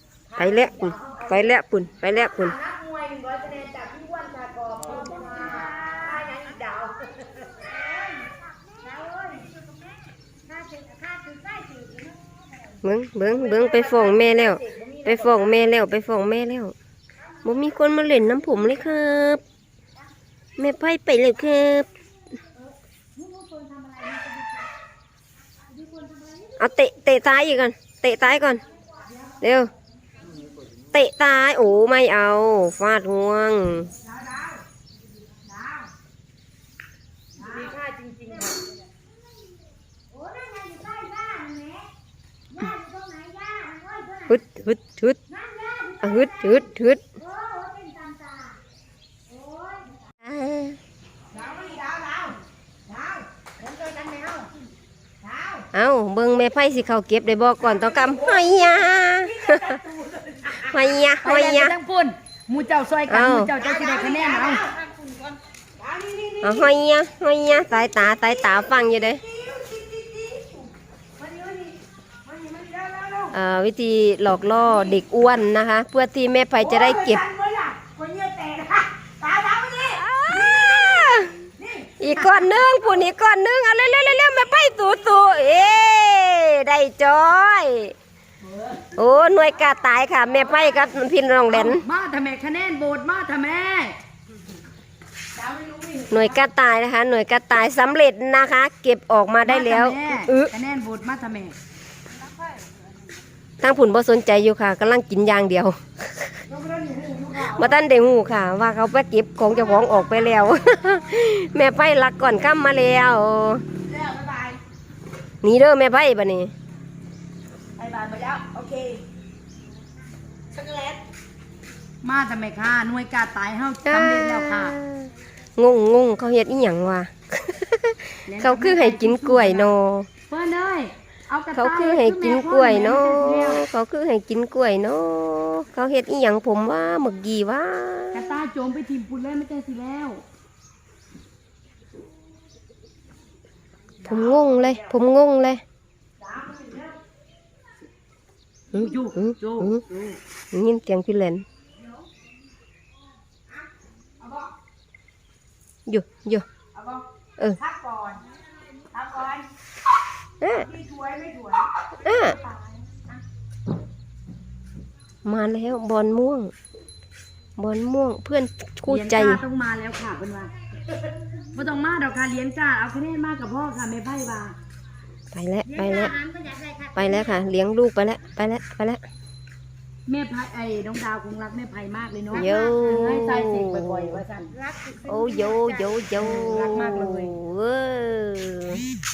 ไปแล้วปุ่นไปแล้วปุ่นไปแล้วปุ่น นักมวยหนึ่งร้อยคะแนนจากพี่อ้วนค่ะขอบคุณค่ะได้ยังอีกดาว แล้วเอ้ยค่าถึงค่าถึงใต้เตะเนาะ เบิ้งเบิ้งเบิ้งไปฟ้องแม่แล้ว ไปฟ้องแม่แล้วไปฟ้องแม่แล้วบ่มีคนมาเล่นน้ำผมเลยครับแม่ไพ่ไปเลยครับมึงมึงควรทำอะเอาเตะเตะซ้ายอีกก่อนเตะซ้ายก่อนเร็วเตะซ้ายโอ้ไม่เอาฟาดห่วง มีค่าจริงๆค่ะ โอ้นั่นไงอยู่ใต้ย่านั่นแหละย่าอยู่ตรงไหนย่าโอ้ยเพื่อน ฮึดฮึดฮึดนั่นย่าอยู่อะฮึดฮึดฮึดโอ้โหเป็นตามตาโอ้ยอ่าดาวไม่ดาวดาวดาวเดินเจอกันไหมเอ้าดาวเอาเบิ้งแม่ไพ่สิเขาเก็บได้บอกก่อนต้องกำหอยยาหอยยาหอยยาทั้งปุ่นมูเจ้าซอยกันเอ้ามูเจ้าเจ้าสิได้คะแนนเอาเอาหอยยาหอยยาสายตาสายตาฟังอยู่เด้เอ่ วิธีหลอกล่อเด็กอ้วนนะคะ เพื่อที่แม่ไผ่จะได้เก็บคนเยอะแต่นะคะตาดาวนี่อ่าอีกก้อนหนึงปุ่นอีกก้อนหนึงเอาเร็วเร็วเร็วแม่ไผ่สูสูเอ้ได้จอยโอ้หน่วยกาตายค่ะแม่ไผ่กับพี่น้องแดนมาทำไมคะแนนโบดมาทำไมหน่วยกาตายนะคะ หน่วยกาตายสำเร็จนะคะ เก็บออกมาได้แล้วเออคะแนนโบดมาทำไม ทางผุนบ่สนใจอยู่ค่ะกำลังกินอย่างเดียว มาตั้นเดหูค่ะ ว่าเขาไปเก็บของเจ้าของออกไปแล้ว แม่ไผ่ลักก่อนข้ามมาแล้วหนี่เด้อแม่ไผ่บัดนี้ไปบานไปแล้วโอเคช็อกโกแลตมาทำไมค่ะหน่วยกาตายเฮาทำเร็จแล้วค่ะงงงงเขาเฮ็ดอีหยังวะเขาคือให้กินกล้วยโนเพื่อนเอ้ย เอากระเขาต่ายคือให้กินกล้วยโนขึ้นแม่พ่อแม่เขาคือให้กินกล้วยโนเขาเฮ็ดอีหยังผมว่าเมื่อกี้ว่ากระต่ายโจมไปทีมปุ่นเลยไม่ใช่สิแล้วผมงงเลย ผมงงเลยอืมอยู่อืมอยู่อืมอยู่ยินเสียงพี่เลนอยู่อยู่เอาบ่เอ อพักก่อนพักก่อนเอ๊ะมีถวยไม่ถวยเอ๊ะมาแล้วบอลม่วง บอลม่วงเพื่อนคู่ใจ เลี้ยงจ้าต้องมาแล้วค่ะเป็นว่าไม่ต้องมาดอกค่ะเลี้ยงจ้าเอาคะแนนมากกับพ่อค่ะแม่ไพ่ว่าไปแล้วเลี้ยไปงแล้วอาหารก็อยากได้ค่ะไปแล้วค่ะ เลี้ยงลูกไปแล้วไปแล้วไปแล้วแม่ไพไอ้น้องดาวคงรักแม่ไพมากเลยเนาะโยให้ใจเสกบ่อยๆว่าสั่นรักสุดซึ้งโอ้โยโยโยรักมากเลยเวอร